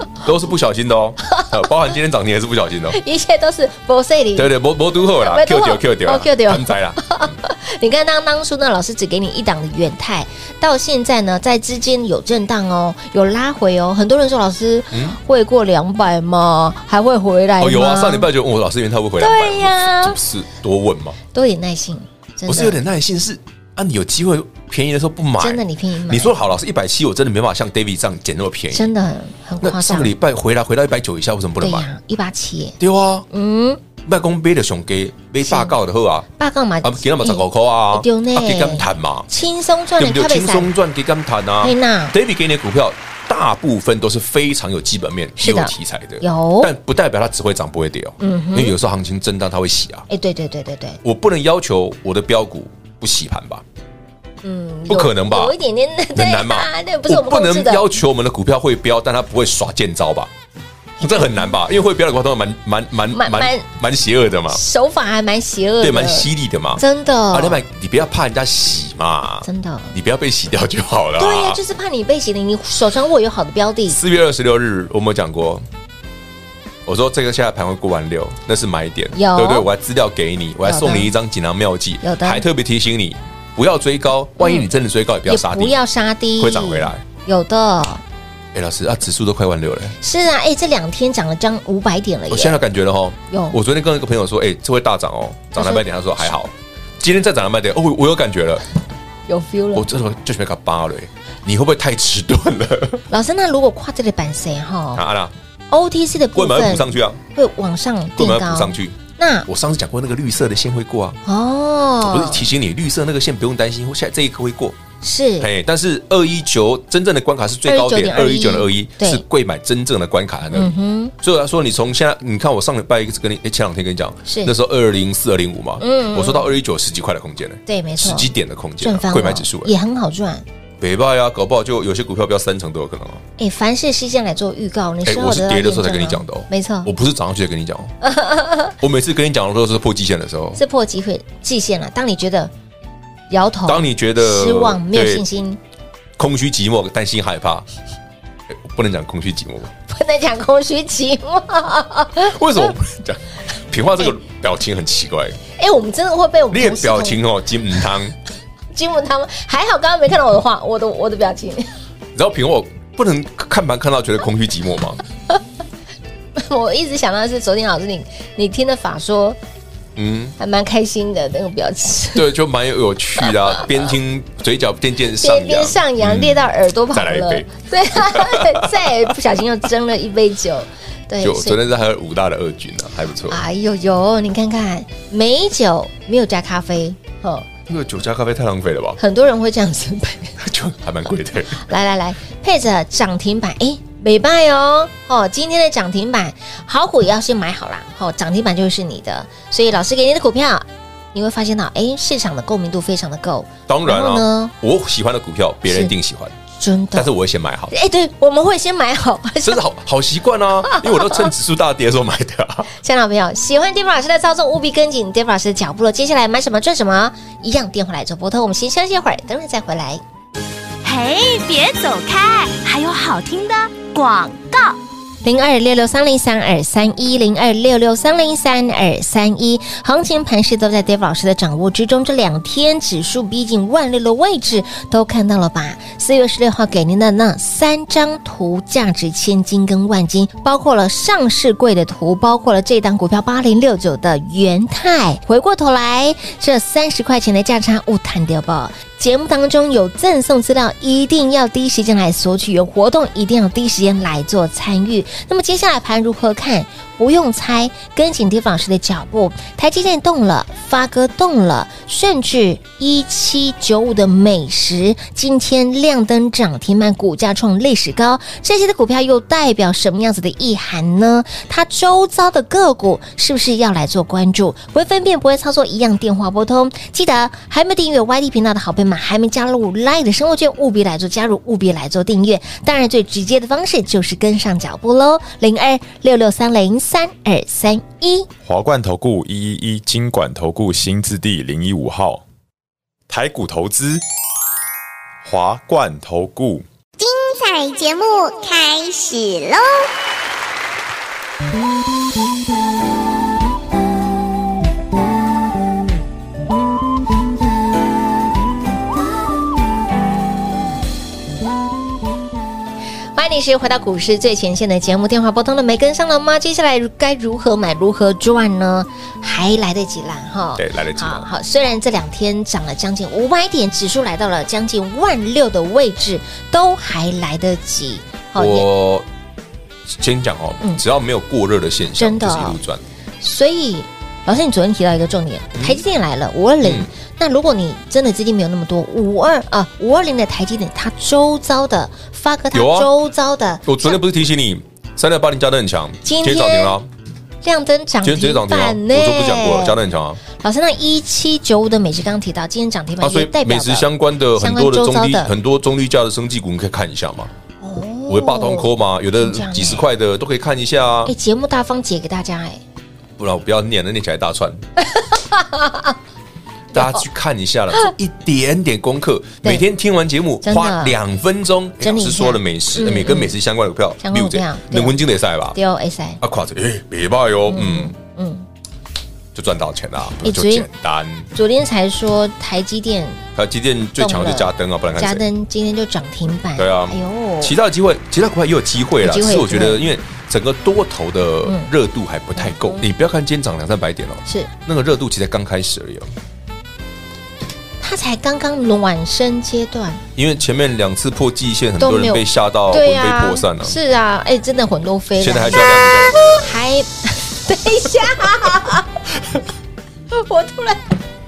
都是不小心的哦，呃包含今天涨停也是不小心的、哦，一切都是博碎里。对对，摸摸都后啦没，Q 拄好掉 Q 掉哦，Q 掉安仔 啦，你看当当初呢，老师只给你一档的远泰，到现在呢，在之间有震荡哦，有拉回哦。很多人说老师、会过两百吗？还会回来吗？嗯哦有啊，上礼拜就问我老师，原他会回来买，哎对呀我说这是多问嘛，多一点耐心，真我是有的，点耐心，是啊，你有机会便宜的时候不买，真的你便宜买你说好，老师一百七，我真的没办法像 David 这样捡那么便宜，真的很很那夸上张个。礼拜回来回到一百九以下，为什么不对能买？呀，一八七，对啊，嗯，卖公杯的熊给买大告的好啊。八杠嘛，啊，给他们十五块啊，哎对呢啊，给他们谈嘛，轻松赚对的不咖对？啡轻散松赚，给他们谈啊嘿呐。 David 给你的股票，大部分都是非常有基本面、是的有题材的，有嗯但不代表它只会涨不会跌哦。因为有时候行情震荡它会洗啊，哎，对对对对对，我不能要求我的标股不洗盘吧，嗯，不有可能吧有一点点，很难嘛对啊对，，不是我我们不控能制的。要求我们的股票会标，但它不会耍贱招吧？这很难吧？因为会标的股票都蛮蛮蛮蛮蛮蛮蛮蛮邪恶的嘛，手法还蛮邪恶的，对，蛮犀利的嘛。真的，啊，你买，你不要怕人家洗嘛，真的，你不要被洗掉就好了。对呀、就是怕你被洗的，你手上握有好的标的，四月二十六日，我们有讲过，我说这个现在盘会过完六，那是买点，有对不对？我还资料给你，我还送有你的一张锦囊妙计，有的还特别提醒你不要追高，万一你真的追高，也不要也杀不低。要杀低，会涨回来。有的哎，老师啊，指数都快万六了，是啊，哎、这两天涨了将五百点了我哦现在耶，有感觉了哈有。我昨天跟一个朋友说，哎，这会大涨哦，他涨说两百点，他说还好。今天再涨两百点，哦，我我有感觉了，有 feel 我了。这时候就是那个八了，哎你会不会太迟钝了？老师，那如果跨这里板谁 啊，哈安娜， ？OTC 的部贵门要补分上去啊，会往上贵垫门要高补，上去。那我上次讲过那个绿色的线会过啊，我不哦是，提醒你绿色那个线不用担心，下这一刻会过。是哎，但是二一九真正的关卡是最高点，二一九的二219.21一是贵买真正的关卡在那嗯里。所以我要说，你从现在，你看我上礼拜一直跟你，哎，前两天跟你讲，是那时候二零四二零五嘛，我说到二一九十几块的空间呢，对没错十几点的空间正啊，方哦贵买指数也很好赚。北拜啊，搞不好就有些股票飙三成都有可能哦。哎，凡事事先来做预告，你哎事，后我得是到跌的验时候才证跟你啊讲的哦，没错我，不是涨上去才跟你讲哦，我每次跟你讲的时候是破季线的时候，是破机会季线了。当你觉得摇头，当你觉得哦失望、没有对信心，空虚、寂寞、担心、害怕， 诶我不能讲空虚寂寞吧？不能讲空虚寂寞。 为什么不能讲？品化这个表情很奇怪，哎、我们真的会被我们那同个事表同情哦，金母汤。金木他们还好，刚刚没看到我的话，我的我的表情， 你知道品化不能看盘看到觉得空虚寂寞吗？我一直想到的是昨天老师你你听的法说嗯，还蛮开心的那个表情，对，就蛮有趣 的、啊，边听嘴角渐渐上边扬边，上扬，嗯裂到耳朵旁再来一了杯， 对，啊再也不小心又蒸了一杯酒，对，就所以昨天在喝武大的二军啊，还不错。哎呦呦，你看看美酒没有加咖啡，哦，那个酒加咖啡太浪费了吧？ 很多人会这样子配。就还蛮贵的。 来来来，配着涨停板，哎，美拜哦，哦，今天的涨停板好股也要先买好啦，哦，涨停板就是你的，所以老师给你的股票，你会发现到，哎，市场的共鸣度非常的够，当然 然后啊呢，我喜欢的股票别人是一定喜欢，真但的是，我会先买好，哎，对，我们会先买好，真是好好习 惯啊，因为我都趁指数大跌的时候买的啊。亲爱的朋友，喜欢 d a v i 老师的操纵，务必跟紧 d a v i 老师的脚步了，接下来买什么赚什么，一样电话来做波特，我们先休息一会儿，等会儿再回来。嘿，别走开，还有好听的广告。零二六六三零三二三一零二六六三零三二三一，行情盘势都在 Dave 老师的掌握之中。这两天指数逼近万六的位置，都看到了吧？四月十六号给您的那三张图，价值千金跟万金，包括了上市柜的图，包括了这档股票八零六九的元泰。回过头来，这三十块钱的价差，误谈掉吧。节目当中有赠送资料，一定要第一时间来索取；有活动，一定要第一时间来做参与。那么接下来盘如何看？不用猜，跟紧跌老师的脚步。台积电动了，发哥动了，甚至一七九五的美食今天亮灯涨停板，股价创历史高。这些的股票又代表什么样子的意涵呢？它周遭的个股是不是要来做关注？不会分辨，不会操作，一样电话拨通。记得还没有订阅 YD 频道的好朋友们，还没加入 Line 的生活圈，务必来做加入，务必来做订阅。当然，最直接的方式就是跟上脚步喽，零二六六三零三二三一。华冠投顾一一一金管投顾新字第零一五号，台股投资，华冠投顾。彩节目开始喽！欢迎你，是回到股市最前线的节目，电话拨通了没跟上了吗？接下来该如何买，如何赚呢？还来得及啦，哈。对，来得及好吗？好，虽然这两天涨了将近五百点，指数来到了将近万六的位置，都还来得及。好，也我先讲哦嗯，只要没有过热的现象，真的就哦是一路赚。所以老师，你昨天提到一个重点，台积电来了五二零嗯。那如果你真的资金没有那么多，五二啊五二零的台积电，它周遭的发哥，它有啊周遭的我昨天不是提醒你，三六八零加登很强，今天涨停了啊，亮灯涨今天直接停涨停了啊，板呢？我就不讲过了，加登很强啊。老师，那一七九五的美食刚刚提到，今天涨停板啊，所也以代表美食相关的很多的相关周中遭低的很多中低价的生技股，你可以看一下嘛。我我的霸通扣嘛，有的是这样欸几十块的都可以看一下啊哎，。节目大方解给大家哎，不然我不要念了，念起来大 串。大家去看一下了，做一点点功课，哦对每天听完节目真的花两分钟。哎整老理一下师说了美食，嗯每跟美食相关的股票，相关股票对能文经的赛吧？丢 S I，啊，夸着，哎，别吧哟，嗯，嗯，就赚到钱啦，哎就所以简单。昨天才说台积电还有今天最强的就加登啊，不然看嘉谁？登今天就涨停板，对啊哎呦，其他的机会，其他股票也有机会啦。有机只会是我觉有得，机因为整个多头的嗯热度还不太够，你不要看今天涨两三百点哦，是那个热度其实才刚开始而已哦。它才刚刚暖身阶段，因为前面两次破季线，很都没多人有被吓到魂对哦飞啊，魄散了。是啊，哎，真的魂都飞了，现在还需要量价，还 等一下， 我突然